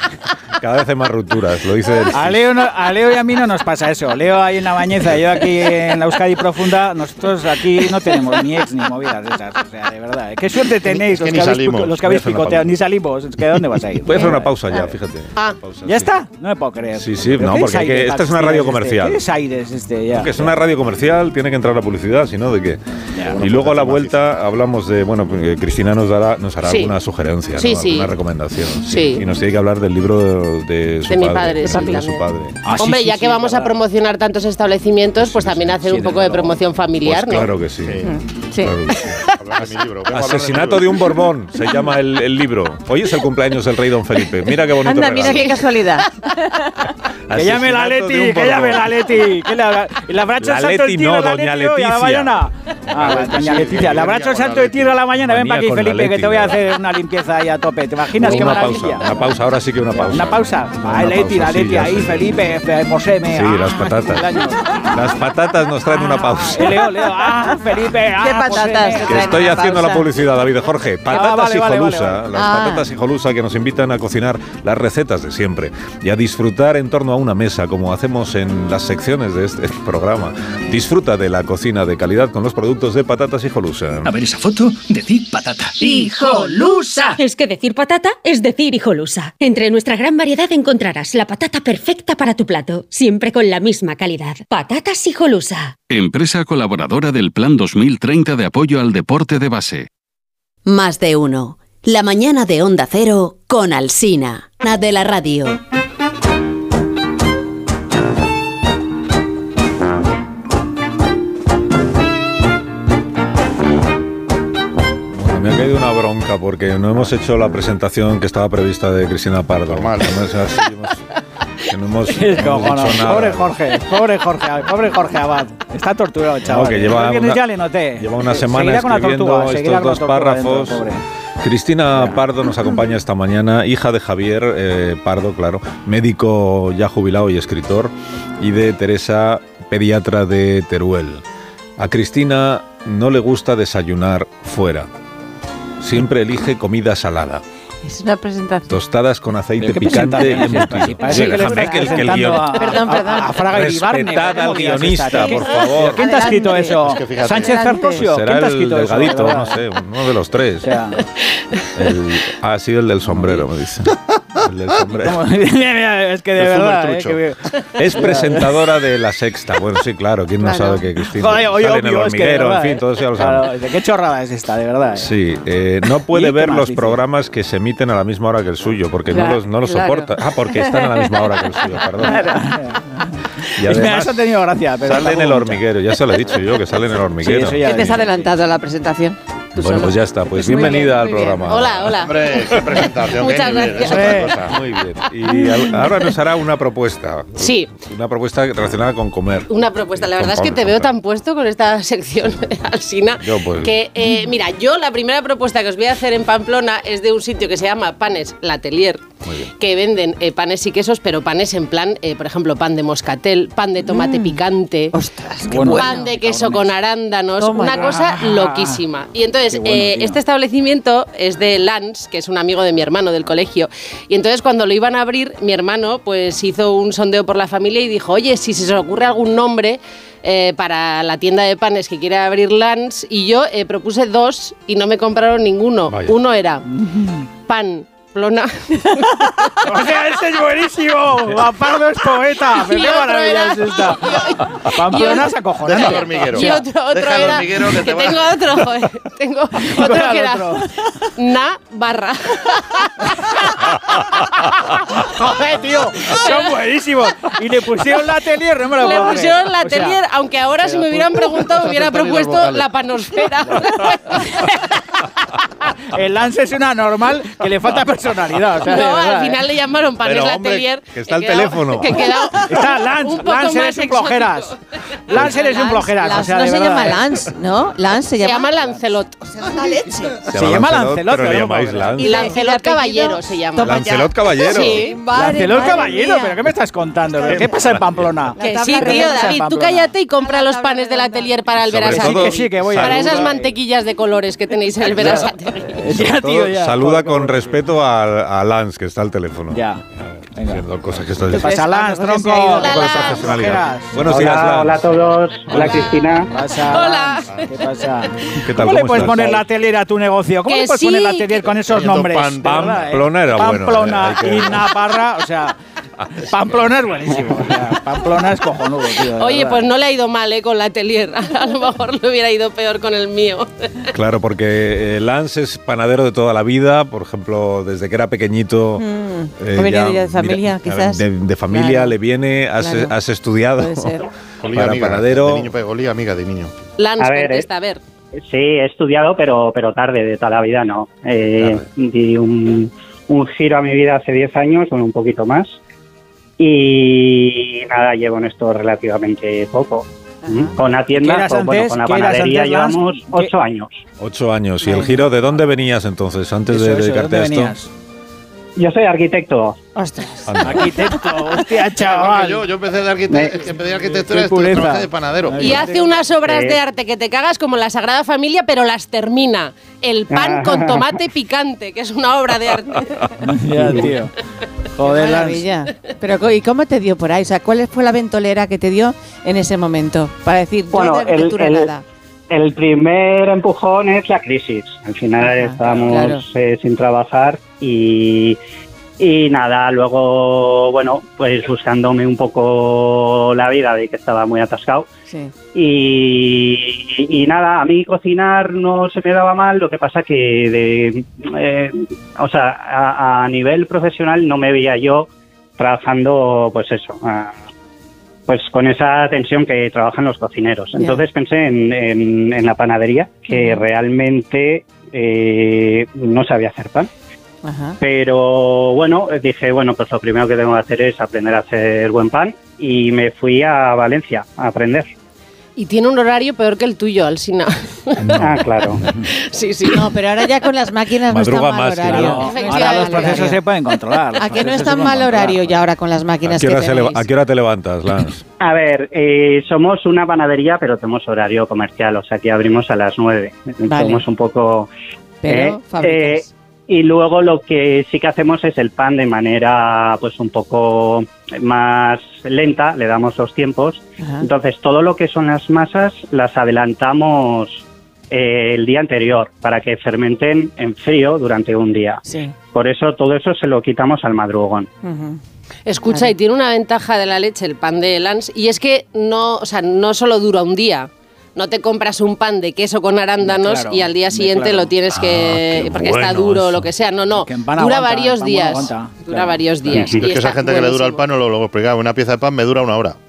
Cada vez hay más rupturas, lo dice él. A Leo, no- a Leo y a mí no nos pasa eso. Leo ahí en la bañeza, yo aquí en la Euskadi profunda, nosotros aquí no tenemos ni ex ni movidas de esas. O sea, de verdad. Qué suerte tenéis que los ni que habéis, pico- salimos. los que habéis Voy a hacer una pausa. picoteado. Ni salimos. Es que ¿a dónde vas a ir? Voy a hacer una pausa ya, fíjate. Ah, Pausa, ¿Ya sí. está? No me puedo creer. Sí, sí, ¿Pero no, qué porque hay desaire que- esta es una taxista radio este? comercial. ¿Qué desaire es este? Ya. Que es una radio comercial, tiene que entrar la publicidad, si no, ¿de qué? y luego a la vuelta hablamos de, bueno, eh, Cristina nos dará, nos hará Sí. alguna sugencia, Sí, ¿no? sí. alguna recomendación. Sí. Y nos tiene que hablar del libro de, de su De mi padre, padre, sí. de su padre. Ah, sí, Hombre, sí, ya sí, que es vamos a verdad. promocionar tantos establecimientos, pues también hacer un poco de promoción familiar, Pues claro que sí. Sí. Claro que sí. Hablar de mi libro. Vengo a hablar de mi Asesinato de libro. un Borbón se llama el, el libro. Hoy es el cumpleaños del rey don Felipe. Mira qué bonito Anda, mira qué regalo. casualidad. Que llame la Asesinato de Leti, un que llame Borbón. la Leti. Que le abra- y le abracho La el santo Leti el tiro no, a la doña Leti hoy, a la Leticia. mañana. Ah, doña Leticia. Le abracho el santo el tiro a la mañana. Ven Manía para aquí, con la Felipe, que Leti, te voy a ¿verdad? hacer una limpieza ahí a tope. ¿Te imaginas qué una maravilla? pausa, una pausa, ahora sí que una pausa. Una pausa. Ah, Una Leti, la pausa, sí, Leti, ya ahí, sé. Felipe, Fe- José, me. Sí, ah, las patatas. cumpleaños. Las patatas nos traen una Ah, pausa. Leo, Leo, ah, Felipe, ah, Qué patatas José, te me, Que ah, traen. estoy estoy una haciendo pausa. la publicidad, David Jorge. Patatas Ah, vale, y vale, vale, Jolusa, vale. las Ah. patatas y Jolusa que nos invitan a cocinar las recetas de siempre y a disfrutar en torno a una mesa, como hacemos en las secciones de este programa. Disfruta de la cocina de calidad con los productos de Patatas y Jolusa. Ah, pues, A ver esa foto, decir patata. ¡Hijolusa! Es que decir patata es decir hijolusa. Entre nuestra gran variedad encontrarás la patata perfecta para tu plato, siempre con la misma calidad. Patatas hijolusa. Empresa colaboradora del Plan 2030 de apoyo al deporte de base. Más de uno. La mañana de Onda Cero con Alsina. Na de la radio. Me ha caído una bronca porque no hemos hecho la presentación que estaba prevista de Cristina Pardo. Normal. No es así, hemos- que no hemos, no hemos Cojones. hecho nada. Pobre Jorge, pobre Jorge, pobre Jorge Abad. Está torturado, chaval. que lleva El viernes una- ya le noté. Lleva una Seguirá semana con la escribiendo tortuga, estos seguirá con la dos tortuga párrafos. dentro, pobre. Cristina Pardo nos acompaña esta mañana, hija de Javier eh, Pardo, claro, médico ya jubilado y escritor, y de Teresa, pediatra de Teruel. A Cristina no le gusta desayunar fuera. Siempre elige comida salada, Es una presentación. tostadas con aceite ¿Qué picante y presentación es esta? embutido. Si parece que le Déjame estás que el- que el presentando guion- a- Perdón, a- perdón. a Fraga Iribarne. Respetad ¿Cómo al digas esta, guionista, tío? por favor. ¿Quién te ha escrito Adelante. eso? Es que fíjate. Sánchez Adelante. Cercosio. ¿Quién Será te ha el escrito eso? de delgadito, verdad? no sé, uno de los tres. O sea, El- ha sido el del sombrero, me dice. El del sombrero. como- mira, mira, es que de El fútbol verdad. eh, trucho. que- Es presentadora de La Sexta. Bueno, sí, claro, ¿quién no Claro. sabe que Cristina Joder, oye, sale en el obvio, es que de hormiguero? verdad, en fin, eh. todos ya lo Claro, saben. es de qué chorrada es esta, de verdad. eh. Sí, eh, no ¿Y puede qué ver más los dice? programas que se emiten a la misma hora que el suyo, porque no Claro, los, no los claro. soporta. Ah, porque están a la misma hora que el suyo, perdón. Y Es- mira, además eso ha tenido gracia. Pero sale en tampoco el mucha. hormiguero, ya se lo he dicho yo, que sale en el Sí, hormiguero. eso ya Que te has lo vi. adelantado a la presentación. tú bueno, solo. pues ya está, pues Muy bien, bienvenida al muy bien. programa. Hola, hola. Hombre, qué presentación. Muchas qué nivel, gracias. es otra cosa. Muy bien. Y al- ahora nos hará una propuesta. Sí. Una propuesta relacionada con comer. Una propuesta. La Con verdad es que Pablo, te veo con Pablo. tan puesto con esta sección, Alsina, Yo, pues. que eh, mira, yo la primera propuesta que os voy a hacer en Pamplona es de un sitio que se llama Panes Latelier, que venden eh, panes y quesos, pero panes en plan, eh, por ejemplo, pan de moscatel, pan de tomate picante. Ostras, qué Bueno. bueno. pan de queso con arándanos, Toma una ya. cosa loquísima. Y entonces, Qué bueno, eh, tío. este establecimiento es de Lance, que es un amigo de mi hermano del colegio. Y entonces, cuando lo iban a abrir, mi hermano pues hizo un sondeo por la familia y dijo, oye, si se os ocurre algún nombre... eh, para la tienda de panes que quiere abrir Lance y yo eh, propuse dos y no me compraron ninguno. Vaya. Uno era pan plona O sea, ese es buenísimo. Pampardo es poeta. Pero Y qué otro maravilla era- es esta. Pamplona es acojonante. Deja el hormiguero. Y otro, otro Deja el era. hormiguero que que te va- tengo otro, joder. Tengo otro era el que era. otro? Na barra. Joder, tío, son buenísimos. Y le pusieron la atelier, no me lo Le puedo creer. pusieron la O sea, telier, aunque ahora si pero me tú- hubieran preguntado, has me hubiera acertado las propuesto vocales. la panosfera. el lance es una normal que le falta personalidad. o sea, de no, verdad, al final ¿eh? le llamaron panes Pero, la hombre, telier. que está el he quedado- teléfono. Que he quedado Está Lance, un poco Lance más eres un exótico. flojeras. Lance eres un Lance, flojeras. O Lance sea, no de se verdad, llama ¿eh? Lance, ¿no? Lance se Se llama. llama Lancelot. La leche. Se llama Lancelot, pero le ¿no? llamáis Lance. Y Lancelot apellido? Caballero se llama. Toma Lancelot Caballero. Sí. Lancelot Caballero, ¿pero qué me estás contando? ¿Pero ¿Qué pasa en Pamplona? Que tabla sí, redonda tío, en David, tú Pamplona. cállate y compra La los tabla panes del redonda. atelier para el Sobre Verasateri. todo, Que sí, que voy a- Pues Para saluda- esas mantequillas de colores que tenéis en el Verasateri. Ya, Sobre todo, tío, ya. Saluda Joder, con qué respeto a, a Lance, que está al teléfono. Ya. Venga. Haciendo cosas que estás ¿Qué diciendo. pasa, Lance, Entonces, tronco? ya ha ido Pues Con Hola, Lance. profesionalidad. Flojeras. Buenos días, Lance. Hola, hola a todos. Hola Cristina. ¿Qué pasa, Hola. Lance? ¿Qué pasa? ¿Qué tal? ¿Cómo le ¿Cómo puedes estás? poner la telier a tu negocio? ¿Cómo Que le puedes poner sí, la telier con esos Oye, nombres? Pan- De verdad, ¿eh? Pamplona era bueno, Pamplona eh, hay que- y Navarra, o sea, Pamplona es buenísimo. o sea, Pamplona es cojonudo, tío. de Oye, verdad. pues no le ha ido mal eh, con la atelier. A lo mejor le hubiera ido peor con el mío. Claro, porque eh, Lance es panadero de toda la vida, por ejemplo, desde que era pequeñito. eh, ha venido Mm. de familia, quizás. De, de familia Claro. le viene, has, Claro. has estudiado Puede ser. Golía para amiga, de panadero. niño, pues, golía amiga de niño. Lance, A ver, contesta, a ver. Sí, he estudiado, pero, pero tarde, de toda la vida no. Eh, Di un, un giro a mi vida hace 10 años, bueno, un poquito más. Y nada, llevo en esto relativamente poco. ¿Mm? Con la ¿Qué tienda, eras con, bueno, antes? con la ¿Qué eras panadería antes, Lance? llevamos ¿Qué- 8 años. Ocho años. ¿Y el giro de dónde venías entonces, antes Eso, de eso, dedicarte ¿dónde a esto? venías? Yo soy arquitecto. Ostras. Arquitecto, hostia, Porque chaval. Yo, yo empecé de, arquite- empecé de arquitectura, Ah, Qué estuve- pureza. trabajé de panadero. Y hace unas obras Sí. de arte que te cagas como la Sagrada Familia, pero las termina. El pan con tomate picante, que es una obra de arte. Ya, tío. Joder, Lance. Maravilla. Pero, co- ¿y cómo te dio por ahí? O sea, ¿cuál fue la ventolera que te dio en ese momento? Para decir, yo Bueno, de el- arquitectura el- nada. El primer empujón es la crisis. Al final Ajá, estábamos claro. eh, sin trabajar y, y nada, luego, bueno, pues buscándome un poco la vida de que estaba muy atascado. Sí. Y, y nada, a mí cocinar no se me daba mal, lo que pasa que, de, eh, o sea, a, a nivel profesional no me veía yo trabajando, pues eso, ah, pues con esa tensión que trabajan los cocineros. Ya. Entonces pensé en, en- en la panadería, que Ujú. realmente eh, no sabía hacer pan. Ajá. Pero bueno, dije, bueno, pues lo primero que tengo que hacer es aprender a hacer buen pan y me fui a Valencia a aprender. Y tiene un horario peor que el tuyo, Alsina. Ah, claro. Sí, sí. No, pero ahora ya con las máquinas no Madruga está mal más, horario. claro. No Claro, está ahora mal los procesos horario. se pueden controlar. los ¿A que no procesos es se tan pueden mal horario controlar. ya ahora con las máquinas ¿A qué, que hora se leva- a tenéis? qué hora te levantas, Lance? A ver, eh, somos una panadería, pero tenemos horario comercial, o sea que abrimos a las 9. Vale. Somos un poco. Pero eh, fabricas. Y luego lo que sí que hacemos es el pan de manera, pues un poco más lenta, le damos los tiempos. Ajá. Entonces, todo lo que son las masas las adelantamos eh, el día anterior para que fermenten en frío durante un día. Sí. Por eso todo eso se lo quitamos al madrugón. Ujú. Escucha, Claro. y tiene una ventaja de la leche el pan de Lance, y es que no, o sea, no solo dura un día. No te compras un pan de queso con arándanos Claro, y al día hombre, siguiente claro. lo tienes Ah, que. qué porque está bueno duro o eso. lo que sea. No, no. Que en pan dura aguanta, en varios pan días. aguanta, dura claro. varios días. Es que y esa está gente que le dura el buenísimo. pan no lo lo explicaba. Una pieza de pan me dura una hora.